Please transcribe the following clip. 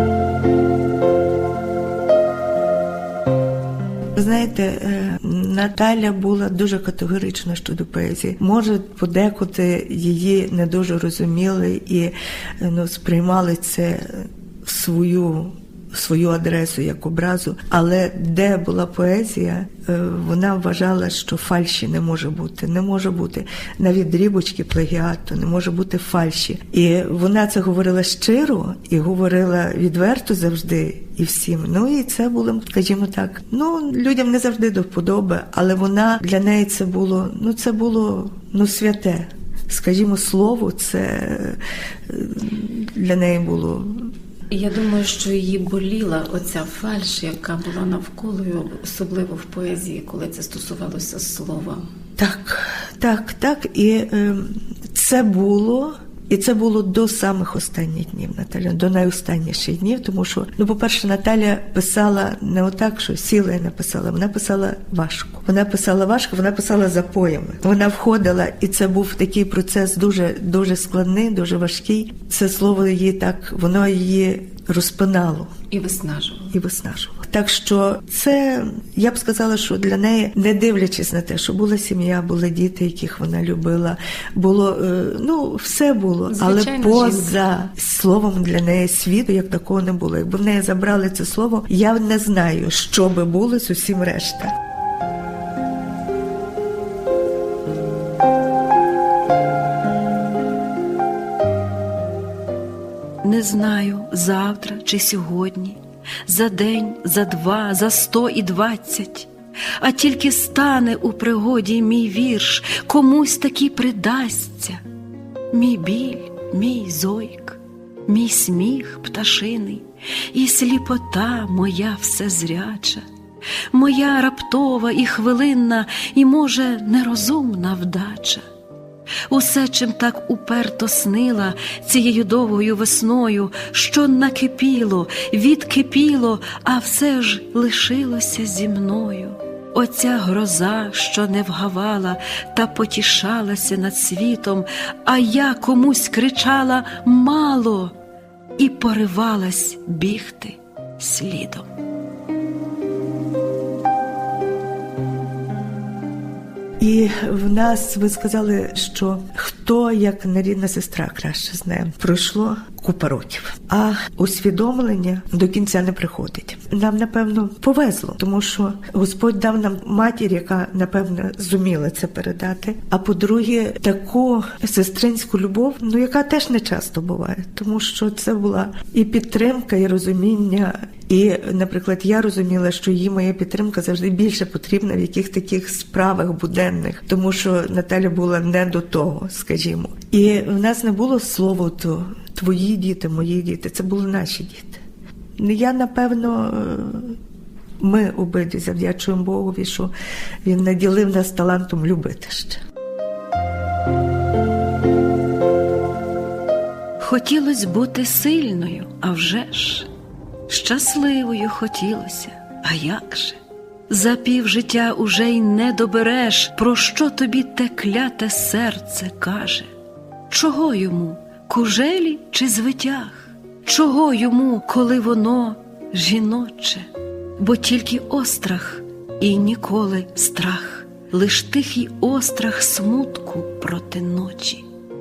Знаєте, е, Наталя була дуже категорична щодо поезії. Може, подекуди її не дуже розуміли і е, ну, сприймали це свою. Свою адресу як образу, але де була поезія, е, вона вважала, що фальші не може бути. Не може бути навіть дрібочки плагіату, не може бути фальші. І вона це говорила щиро і говорила відверто завжди і всім. Ну і це було, скажімо так, ну людям не завжди до вподоби, але вона для неї це було, ну це було ну святе. Скажімо, слово, це е, для неї було. Я думаю, що її боліла оця фальш, яка була навколо, особливо в поезії, коли це стосувалося слова. Так, так, так. І е, це було. І це було до самих останніх днів Наталя, до найостанніших днів, тому що, ну, по-перше, Наталя писала не отак, що сіла і написала. Вона писала важко. Вона писала важко, вона писала запоями. Вона входила, і це був такий процес дуже дуже складний, дуже важкий. Це слово її так, воно її розпинало І виснажувала. і виснажувало. Так що це я б сказала, що для неї, не дивлячись на те, що була сім'я, були діти, яких вона любила, було е, ну все було, але Звичайна поза словом для неї світу як такого не було. Якби в неї забрали це слово, я не знаю, що би було з усім решта. Знаю, завтра чи сьогодні, за день, за два, за сто і двадцять, а тільки стане у пригоді мій вірш, комусь таки придасться. Мій біль, мій зойк, мій сміх пташиний, і сліпота моя всезряча, моя раптова і хвилинна, і, може, нерозумна вдача. Усе, чим так уперто снила цією довгою весною, що накипіло, відкипіло, а все ж лишилося зі мною. Оця гроза, що не вгавала та потішалася над світом, а я комусь кричала мало і поривалась бігти слідом. І в нас ви сказали, що хто як нерідна сестра краще з нею Пройшло купа років, а усвідомлення до кінця не приходить. Нам напевно повезло, тому що Господь дав нам матір, яка напевно зуміла це передати. А по-друге, таку сестринську любов, ну яка теж не часто буває, тому що це була і підтримка, і розуміння. І, наприклад, я розуміла, що їй моя підтримка завжди більше потрібна в яких таких справах буденних, тому що Наталя була не до того, скажімо. І в нас не було слова то твої діти, мої діти. Це були наші діти. Я напевно. е, Ми обидві завдячуємо Богові, що він наділив нас талантом любити ще. Хотілось бути сильною, а вже ж, щасливою хотілося, а як же? За півжиття уже й не добереш, про що тобі те кляте серце каже. Чого йому, кужелі чи звитяг? Чого йому, коли воно жіноче? Бо тільки острах і ніколи страх, лиш тихий острах смутку проти ночі.